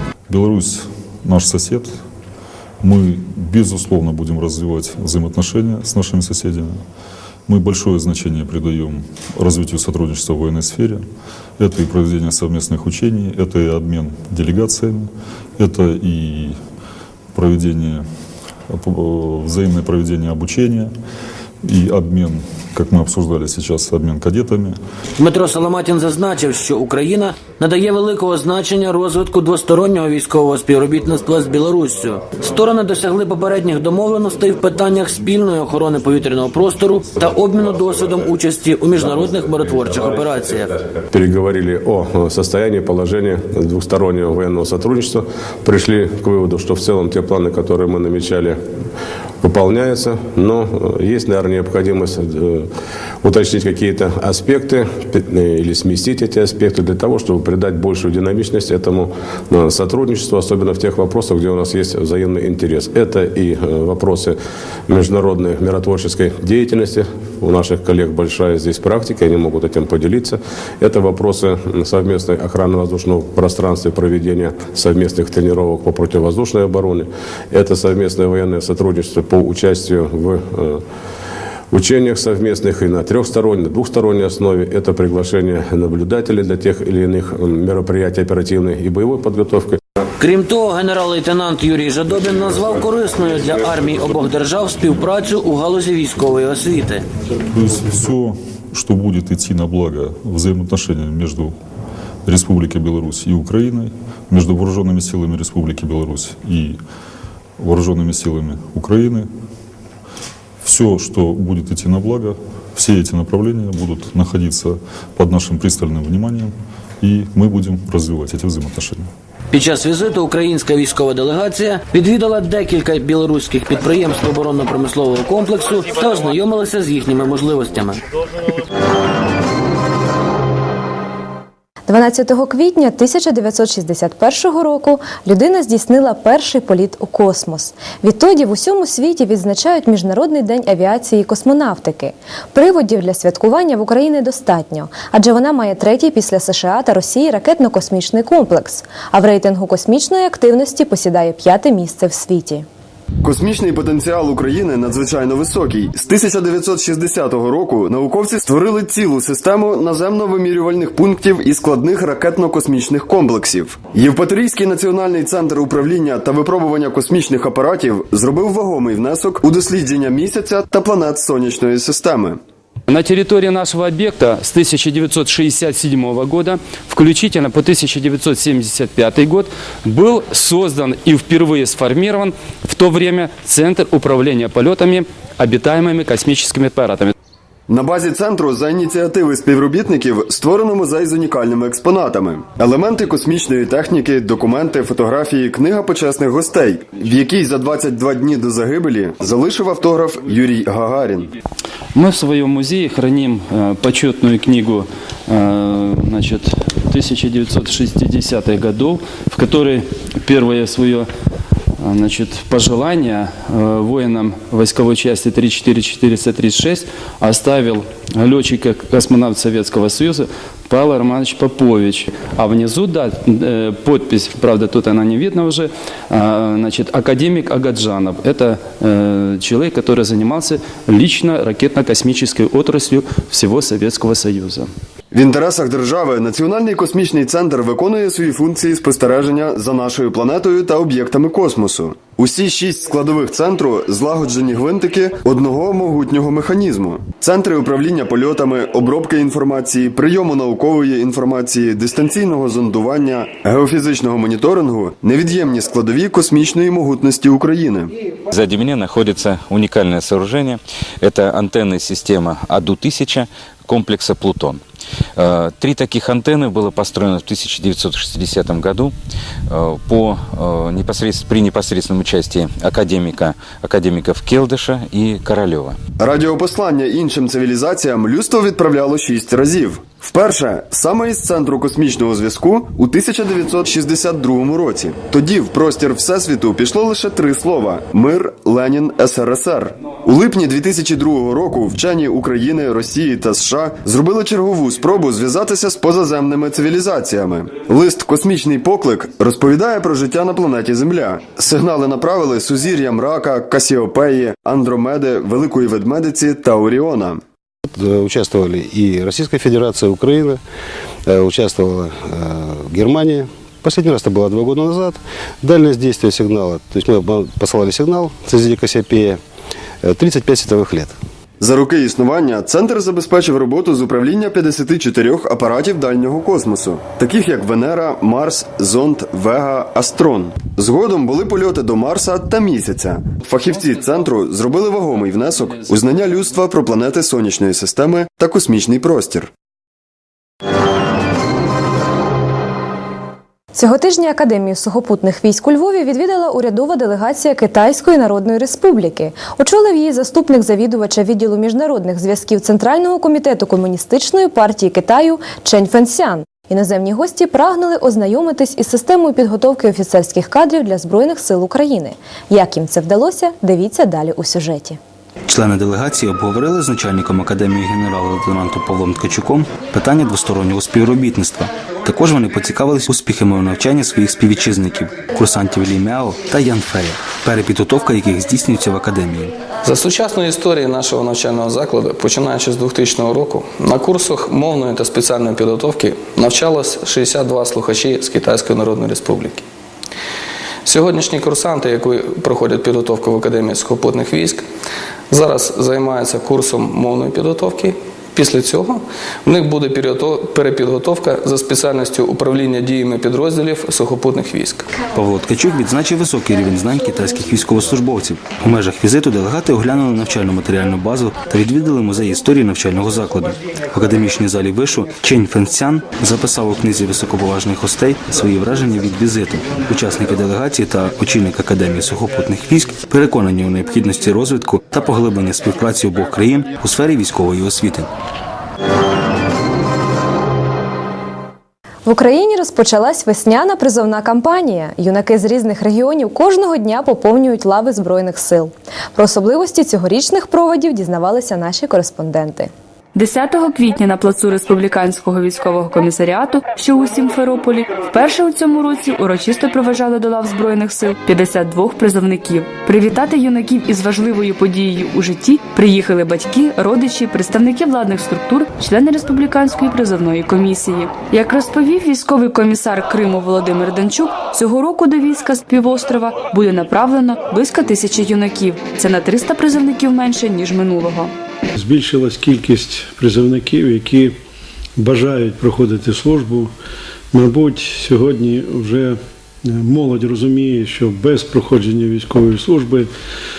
Беларусь наш сосед. Мы, безусловно, будем развивать взаимоотношения с нашими соседями. Мы большое значение придаем развитию сотрудничества в военной сфере. Это и проведение совместных учений, это и обмен делегациями, это и проведение, э, взаимное проведение обучения. і обмін, як ми обсуждали сейчас, обмін кадетами. Дмитро Соломатін зазначив, що Україна надає великого значення розвитку двостороннього військового співробітництва з Білоруссю. Сторони досягли попередніх домовленостей в питаннях спільної охорони повітряного простору та обміну досвідом участі у міжнародних миротворчих операціях. Переговорили о состоянні положення двостороннього воєнного сотрудничества. Прийшли к виводу, що в цілому ті плани, які ми намічали выполняются, но э, есть, наверное, необходимость э, уточнить какие-то аспекты э, или сместить эти аспекты для того, чтобы придать большую динамичность этому сотрудничеству, особенно в тех вопросах, где у нас есть взаимный интерес. Это и вопросы международной миротворческой деятельности. У наших коллег большая здесь практика, они могут этим поделиться. Это вопросы совместной охраны воздушного пространства и проведения совместных тренировок по противовоздушной обороне. Это совместное военное сотрудничество по участию в э, учениях совместных и на трехсторонней, на двухсторонней основе. Это приглашение наблюдателей для тех или иных мероприятий оперативной и боевой подготовки. Крім того, генерал-лейтенант Юрій Жадобін назвав корисною для армії обох держав співпрацю у галузі військової освіти. Все, що буде йти на благо взаємоотношення між Республикой Білорусь і Україною, між вооруженными силами Республики Білорусь і вооруженными силами України, Все, що будет идти на благо, всі ці направления будуть находиться під нашим пристальним вниманием, і мы будем развивать эти взаимоотношения. Під час візиту українська військова делегація відвідала декілька білоруських підприємств оборонно-промислового комплексу та ознайомилася з їхніми можливостями. 12 квітня 1961 року людина здійснила перший політ у космос. Відтоді в усьому світі відзначають Міжнародний день авіації і космонавтики. Приводів для святкування в Україні достатньо, адже вона має третій після США та Росії ракетно-космічний комплекс. А в рейтингу космічної активності посідає п'яте місце в світі. Космічний потенціал України надзвичайно високий. З 1960 року науковці створили цілу систему наземно-вимірювальних пунктів і складних ракетно-космічних комплексів. Євпаторійський національний центр управління та випробування космічних апаратів зробив вагомий внесок у дослідження місяця та планет сонячної системи. На территории нашего объекта с 1967 года, включительно по 1975 год, был создан и впервые сформирован в то время Центр управления полетами обитаемыми космическими апаратами. На базі центру за ініціативи співробітників створено музей з унікальними експонатами, елементи космічної техніки, документи, фотографії, книга почесних гостей, в якій за 22 дні до загибелі залишив автограф Юрій Гагарін. Мы в своем музее храним э, почетную книгу э, значит, 1960-х годов, в которой первое свое значит, пожелание э, воинам войсковой части 34436 оставил летчик-космонавт Советского Союза Павел Романович Попович. А внизу, да, э, подпись, правда, тут она не видно уже, а, значит, академик Агаджанов. Это э, человек, который занимался лично ракетно-космической отраслью всего Советского Союза. В інтересах держави Національний космічний центр виконує свої функції спостереження за нашою планетою та об'єктами космосу. Усі шість складових центру злагоджені гвинтики одного могутнього механізму. Центри управління польотами, обробки інформації, прийому наукової інформації, дистанційного зондування, геофізичного моніторингу невід'ємні складові космічної могутності України. Сзади меня находится уникальное сооружение. Это антенная система АДУ-1000 комплекса «Плутон». Э, три таких антенны было построено в 1960 году э, по, э, непосредственно, при непосредственном участии академіка, академіків Келдиша і Корольова. Радіопослання іншим цивилизациям людство відправляло шість разів. Вперше саме із центру космічного зв'язку у 1962 році. Тоді в простір Всесвіту пішло лише три слова: мир, Ленін, СРСР. У липні 2002 року вчені України, Росії та США зробили чергову спробу зв'язатися з позаземними цивілізаціями. Лист Космічний поклик розповідає про життя на планеті Земля. Сигнали направили сузір'ям Рака, Касіопеї, Андромеди, Великої Ведмедиці та Оріона. Э, Участвовали и Российская Федерация, Украина, э, участвовала э, Германия. Последний раз это было два года назад. Дальность действия сигнала, то есть мы посылали сигнал созвездие Кассиопея, э, 35 световых лет. За роки існування центр забезпечив роботу з управління 54 апаратів дальнього космосу, таких як Венера, Марс, Зонд, Вега, Астрон. Згодом були польоти до Марса та місяця. Фахівці центру зробили вагомий внесок у знання людства про планети сонячної системи та космічний простір. Цього тижня Академію сухопутних військ у Львові відвідала урядова делегація Китайської Народної Республіки. Очолив її заступник завідувача відділу міжнародних зв'язків Центрального комітету комуністичної партії Китаю Чень Фенсян. Іноземні гості прагнули ознайомитись із системою підготовки офіцерських кадрів для збройних сил України. Як їм це вдалося, дивіться далі у сюжеті. Члени делегації обговорили з начальником академії генерал-лейтенантом Павлом Ткачуком питання двостороннього співробітництва. Також вони поцікавились успіхами у навчанні своїх співвітчизників, курсантів Лі Мяо та Ян Фея, перепідготовка яких здійснюється в академії. За сучасної історії нашого навчального закладу, починаючи з 2000 року, на курсах мовної та спеціальної підготовки навчалось 62 слухачі з Китайської Народної Республіки. Сьогоднішні курсанти, які проходять підготовку в Академії сухопутних військ, зараз займається курсом мовної підготовки. Після цього в них буде перепідготовка за спеціальністю управління діями підрозділів сухопутних військ. Павло Ткачук відзначив високий рівень знань китайських військовослужбовців. У межах візиту делегати оглянули навчальну матеріальну базу та відвідали музей історії навчального закладу. В академічній залі вишу Чень Фенсян записав у книзі високоповажних гостей свої враження від візиту. Учасники делегації та очільник академії сухопутних військ переконані у необхідності розвитку та поглиблення співпраці обох країн у сфері військової освіти. В Україні розпочалась весняна призовна кампанія. Юнаки з різних регіонів кожного дня поповнюють лави збройних сил. Про особливості цьогорічних проводів дізнавалися наші кореспонденти. 10 квітня на плацу республіканського військового комісаріату, що у Сімферополі, вперше у цьому році урочисто проважали до лав збройних сил 52 призовників. Привітати юнаків із важливою подією у житті приїхали батьки, родичі, представники владних структур, члени республіканської призовної комісії. Як розповів військовий комісар Криму Володимир Данчук, цього року до війська з півострова буде направлено близько тисячі юнаків. Це на 300 призовників менше ніж минулого. Збільшилась кількість призовників, які бажають проходити службу. Мабуть, сьогодні вже е, молодь розуміє, що без проходження військової служби